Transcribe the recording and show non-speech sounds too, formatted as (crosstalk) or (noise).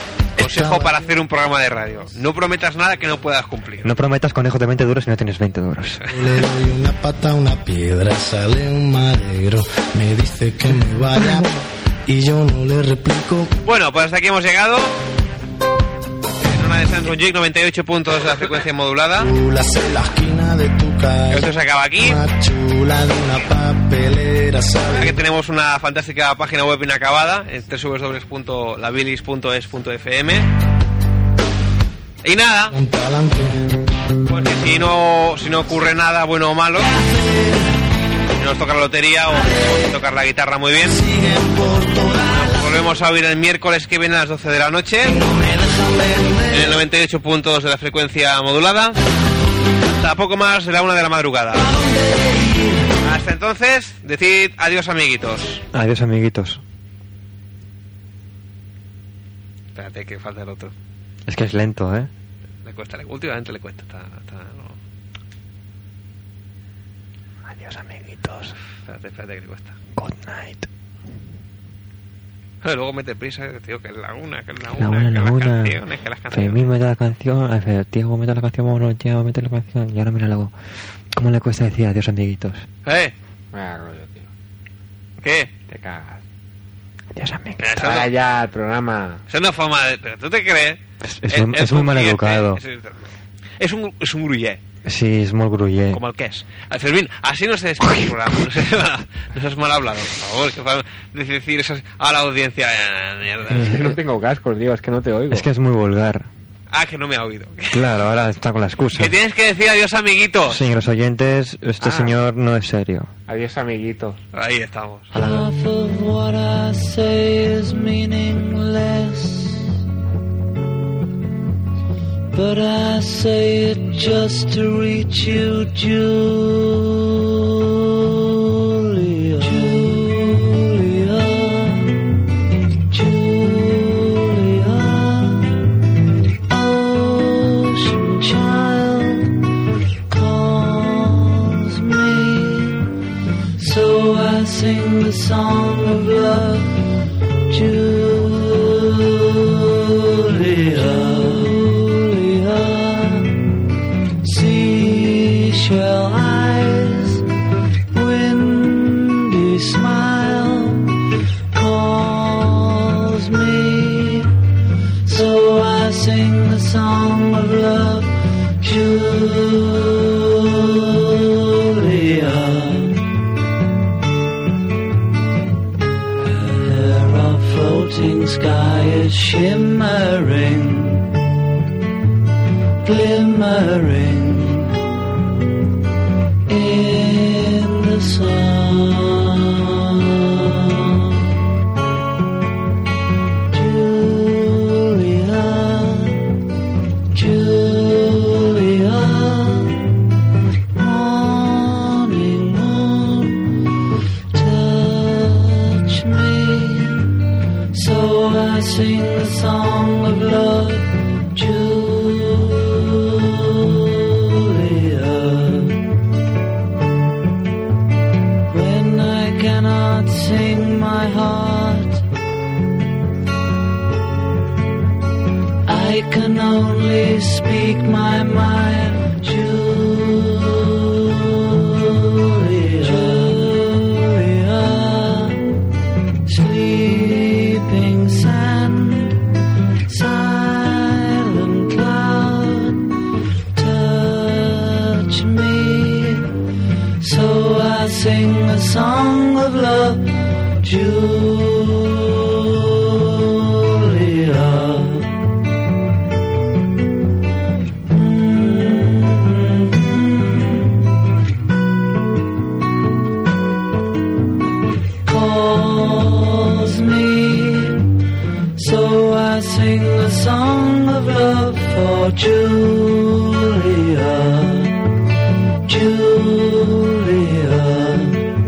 Consejo para hacer un programa de radio. No prometas nada que no puedas cumplir. No prometas conejos de 20 duros si no tienes 20 duros. Le doy una pata a una piedra, sale un marero, me dice que me vaya y yo no le replico. Bueno, pues hasta aquí hemos llegado. En una de Samsung Jig 98.2 de la frecuencia modulada. Chulas en la esquina de tu casa. Esto se acaba aquí. Más chula de una papelera, sabe Aquí tenemos una fantástica página web inacabada en www.labilis.es.fm. Y nada, un talante. pues que si no, si no ocurre nada bueno o malo, si nos toca la lotería o tocar la guitarra muy bien, nos volvemos a oír el miércoles que viene a las 12 de la noche en el 98.2 de la frecuencia modulada, hasta poco más de la 1 de la madrugada. Hasta entonces, decid adiós amiguitos. Adiós, amiguitos. Espérate que falta el otro. Es que es lento, ¿eh? Le cuesta, le- últimamente le cuesta. está- está- no. Adiós, amiguitos. Espérate, espérate que le cuesta. (laughs) Good night. Luego mete prisa, tío, que es la una, que es la La una, una, que la las una. canciones, que las canciones. Fermín mete la canción. ay, Fer- Diego mete la canción. Bueno, Diego mete la canción. Y ahora mira luego. ¿Cómo le cuesta decir adiós, amiguitos? ¿Eh? Vaya rollo, tío. ¿Qué? Te cagas. Adiós, amiguitos. Pero Eso, Para ya el programa. eso no fue mal. ¿Pero tú te crees? Es, es muy- es muy mal cliente, educado. Es, es un, es un gruyé, Sí, es muy grullé. como el que es. Ah, Fermín, así no se despide el programa. No seas mal, no seas mal hablado, por favor. Que para decir eso a la audiencia. eh, Es que mierda. no tengo cascos, tío, es que no te oigo. Es que es muy vulgar. Ah, que no me ha oído. Claro, ahora está con la excusa. Que tienes que decir adiós, amiguitos. Señores oyentes, este Ah. señor no es serio. Adiós, amiguitos. Ahí estamos. Half of what I say is meaningless. But I say it just to reach you, Julia. Julia. Julia. Ocean child calls me. So I sing the song of love, Julia. Julia. Seashell eyes, windy smile calls me. So I sing the song of love, Julia. There our floating sky is shimmering, glimmering in the sun. Julia, Julia, morning moon touch me. So I sing the song of love, Julia. When I cannot sing my heart, I can only speak my mind, Julia. Julia, sleeping sand, silent cloud, touch me. So I sing a song of love, Julia. I sing a song of love for June.